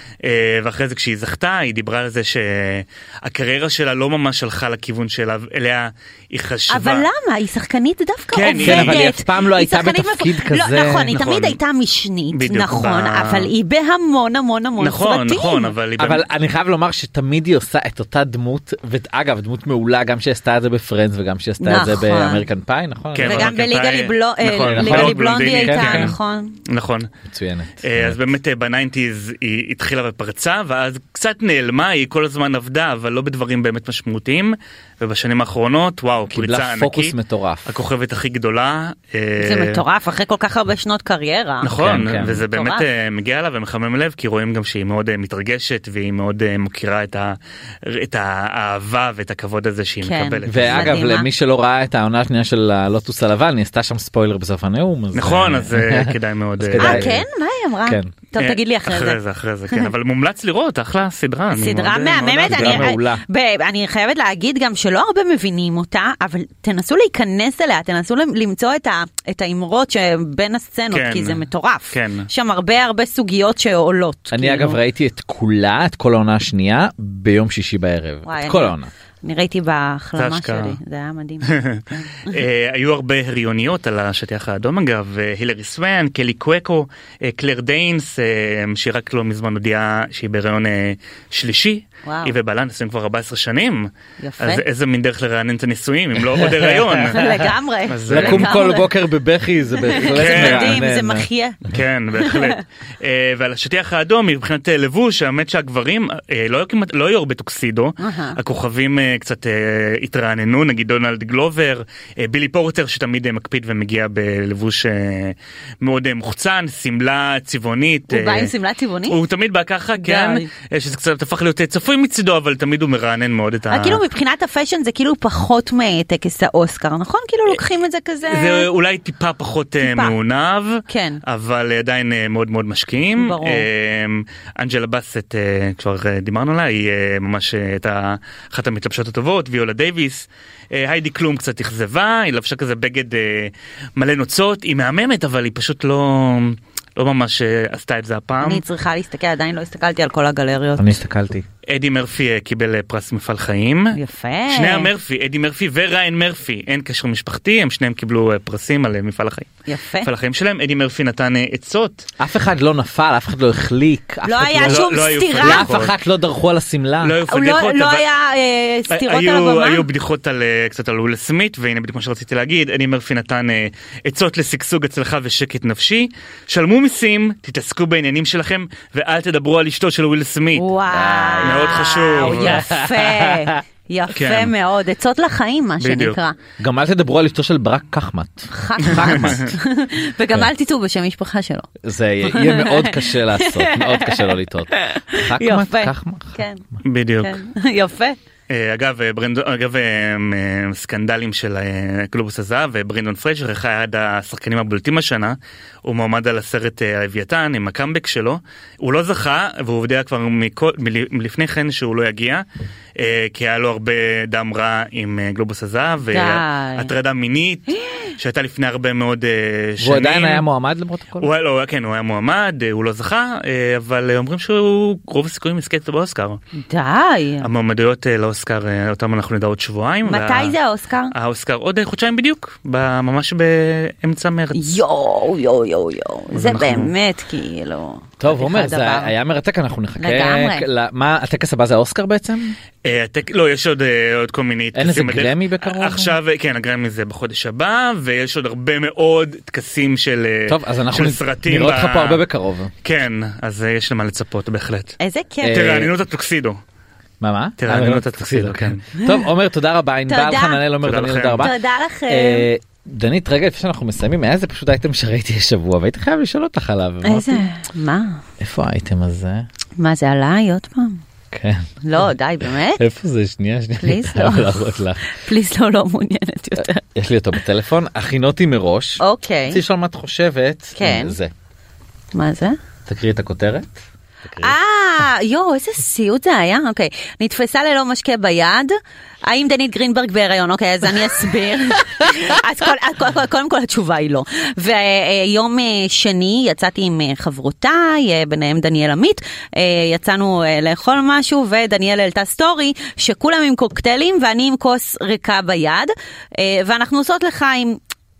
אה, ואחרי זה כשהיא זכתה, היא דיברה על זה שהקריירה שלה לא ממש הלכה לכיוון שלה, אליה היא חשבה. אבל למה? היא שחקנית דווקא כן, עובדת. היא- כן, אבל היא אף פעם לא הייתה שחקנית בתפקיד מפ- כזה. לא, נכון, היא נכון. תמיד הייתה משנית, בדיוק, נכון, ב- אבל היא בהמון המון המון נכון, סרטים. נכון, אבל היא אבל באמת- אני חייב לומר שתמיד היא עושה את אותה דמות, ואגב, דמות מעולה, גם שעשתה את זה בפרנדס וגם שעשתה את זה נכון. באמריקן פאי, נכון? כן, וגם אבל בליגה הקנטאי- לבלו- אה, נכון, ליגה נכון, לבלונדי בלונדיני, הייתה, כן. נכון. נכון. מצוינת. אה, אז באמת אה, בניינטיז היא התחילה ופרצה ואז קצת נעלמה היא כל הזמן עבדה אבל לא בדברים באמת משמעותיים ובשנים האחרונות וואו פריצה קיבלה פוקוס ענקית מטורף. הכוכבת הכי גדולה אה, זה מטורף, אחרי כל כך הרבה שנות קריירה. נכון כן, כן. וזה באמת מטורף. אה, מגיע לה ומחמם לב כי רואים גם שהיא מאוד אה, מתרגשת והיא מאוד אה, מוקירה את ה- את האהבה ואת הכבוד הזה שהיא כן. מקבלת. ואגב, מדהימה. למי שלא ראה את העונה השנייה של הלוטוס הלבן, היא עשתה שם ספוילר בסוף הנאום. אז- נכון אז אה, כדאי מאוד. אז אה, כדאי. אה, כן? מה היא אמרה? כן. טוב, אה, תגיד לי אחרי זה. אחרי זה, אחרי זה, כן, אבל מומלץ לראות, אחלה סדרה. אני סדרה מאוד, אה, מאוד מהממת, אהבתי. סדרה אני, מעולה. ב- אני חייבת להגיד גם שלא הרבה מבינים אותה, אבל תנסו להיכנס אליה, תנסו למ- למצוא את, ה, את האמרות שבין הסצנות, כן. כי זה מטורף. כן. יש שם הרבה הרבה סוגיות שעולות. אני כאילו. אגב ראיתי את כולה, את כל העונה השנייה, ביום שישי בערב. וואי, את אני- לא- כל העונה. אני ראיתי זה בהחלמה השקעה. שלי, זה היה מדהים. אה, היו הרבה הריוניות על השטיח האדום אגב, אה, הילרי סואן, קלי קווקו, אה, קלר דיינס, אה, שהיא רק לא מזמן הודיעה שהיא בהריון אה, שלישי, וואו. היא ובעלה נשואים כבר 14 שנים, יפה. אז איזה מין דרך לרענן את הנישואים אם לא עוד הריון. לגמרי. אז זה- לקום לגמרי. כל בוקר בבכי זה בהחלט זה כן. מדהים, זה מרענן. אה, מחיה. כן בהחלט אה, ועל השטיח האדום מבחינת אה, לבוש האמת שהגברים אה, לא היו כמעט לא היו הרבה טוקסידו אהה. הכוכבים אה, אה, קצת אה, התרעננו, נגיד דונלד גלובר, אה, בילי פורטר שתמיד אה, מקפיד ומגיע בלבוש אה, מאוד אה, מוחצן, שמלה צבעונית. הוא אה, בא עם שמלה צבעונית? הוא תמיד בא ככה, כן, די. אה, שזה קצת הפך להיות אה, צפוי מצידו, אבל תמיד הוא מרענן מאוד את ה... אה, כאילו מבחינת הפאשן זה כאילו פחות מטקס האוסקר, נכון? כאילו לוקחים את זה כזה... אה, זה אולי טיפה פחות אה, אה, טיפה. מעונב, כן. אבל עדיין אה, מאוד מאוד משקיעים. ברור. אה, אנג'לה באסט, אה, כבר אה, דיברנו עליה, היא אה, ממש אה, הייתה אחת המתלבשות הטובות, ויולה דייוויס. אה, היידי כלום קצת אכזבה, היא לבשה כזה בגד אה, מלא נוצות, היא מהממת, אבל היא פשוט לא... לא ממש אה, עשתה את זה הפעם. אני צריכה להסתכל, עדיין לא הסתכלתי על כל הגלריות. אני הסתכלתי. אדי מרפי אה, קיבל אה, פרס מפעל חיים. יפה. שני המרפי, אדי מרפי וריין מרפי, אין קשר משפחתי, הם שניהם קיבלו אה, פרסים על אה, מפעל החיים. יפה. מפעל החיים שלהם, אדי מרפי נתן אה, עצות. אף אחד לא נפל, אף אחד לא החליק. אף לא אחד היה שום לא היו סתירה. פדיחות. לאף אחת לא דרכו על השמלה. לא היו הוא לא- פדיחות, לא אבל- היה אה, סתירות על היו- הבמה? היו בדיחות על, אה, קצת על אולה סמית, והנה בדיוק מה שרציתי להגיד, אדי מרפי נתן אה, עצות לשגשוג הצלחה ושקט נפשי. שלמו מיסים, תתעסקו בעניינים שלכם, ואל תדברו על אשתו של וויל סמית. וואו. מאוד חשוב. יפה. יפה כן. מאוד. עצות לחיים, מה בדיוק. שנקרא. גם אל תדברו על אשתו של ברק כחמת. חכמת. וגם אל תטעו בשם משפחה שלו. זה יהיה יהיה מאוד קשה לעשות, מאוד קשה לא לטעות. חכמת, יפה. כחמת. כן. בדיוק. כן. יפה. אה, אגב, אה, ברנד... אגב אה, אה, סקנדלים של אה, גלובוס הזהב, אה, ברנדון פרייזר, אחד השחקנים הבולטים השנה, הוא מועמד על הסרט אה, האביתן עם הקאמבק שלו, הוא לא זכה, והוא יודע כבר מכל... מל... מלפני כן שהוא לא יגיע, אה, כי היה לו הרבה דם רע עם אה, גלובוס הזהב, והטרדה מינית שהייתה לפני הרבה מאוד אה, שנים. והוא עדיין היה מועמד למרות הכל? הוא היה, לא, כן, הוא היה מועמד, אה, הוא לא זכה, אה, אבל אה, אומרים שהוא רוב הסיכויים יזכה אותו באוסקר. די. המועמדויות אה, לאוסקר אה, אותם אנחנו נדע עוד שבועיים. כן. מתי וה- זה האוסקר? האוסקר עוד אה, חודשיים בדיוק, ב- ממש באמצע מרץ. יואו, יואו, יואו, יואו. זה אנחנו- באמת כאילו... טוב חתיכת עומר זה דבר. היה מרתק אנחנו נחכה לגמרי. ל- מה הטקס הבא זה האוסקר בעצם אה, הטק- לא, יש עוד אה, עוד כל מיני אין איזה טקסים בדרך. גרמי בקרוב? עכשיו, אה, כן, הגרמי זה בחודש הבא, ויש עוד הרבה מאוד טקסים של אה, טוב אז אנחנו של נ- סרטים. נראה אותך ב- פה הרבה בקרוב כן, אז אה, יש למה לצפות בהחלט. איזה אה, כיף. תראה, לא עניינו את הטוקסידו. מה מה תראה, אה, אני לא את הטוקסידו, הטוקסידו, טוב עומר תודה רבה ענבל תודה. חננאל עומר תודה דניאל לכם. תודה רבה תודה לכם. אה, דנית רגע לפני שאנחנו מסיימים היה איזה פשוט אייטם שראיתי השבוע והייתי חייב לשאול אותך עליו איזה... אה, אמרתי, מה? איפה האייטם הזה מה זה עליי עוד פעם? כן לא, די, באמת? איפה זה שנייה שנייה אני Please, חייב לא. להראות לך. פליז לא, לא מעוניינת יותר. יש לי אותו בטלפון הכינותי מראש אוקיי. רציתי לשאול מה את חושבת כן. על זה מה זה? תקריא את הכותרת. תקריאי. אה, יואו, איזה סיוט זה היה, אוקיי. נתפסה ללא משקה ביד, האם דנית גרינברג בהיריון? אוקיי, אז אני אסביר. אז כל- כל- כל- קודם כל התשובה היא לא. ויום אה, שני יצאתי עם אה, חברותיי, אה, ביניהם דניאל עמית, אה, יצאנו אה, לאכול משהו, ודניאל העלתה סטורי, שכולם עם קוקטיילים ואני עם כוס ריקה ביד, אה, ואנחנו עושות לחיים.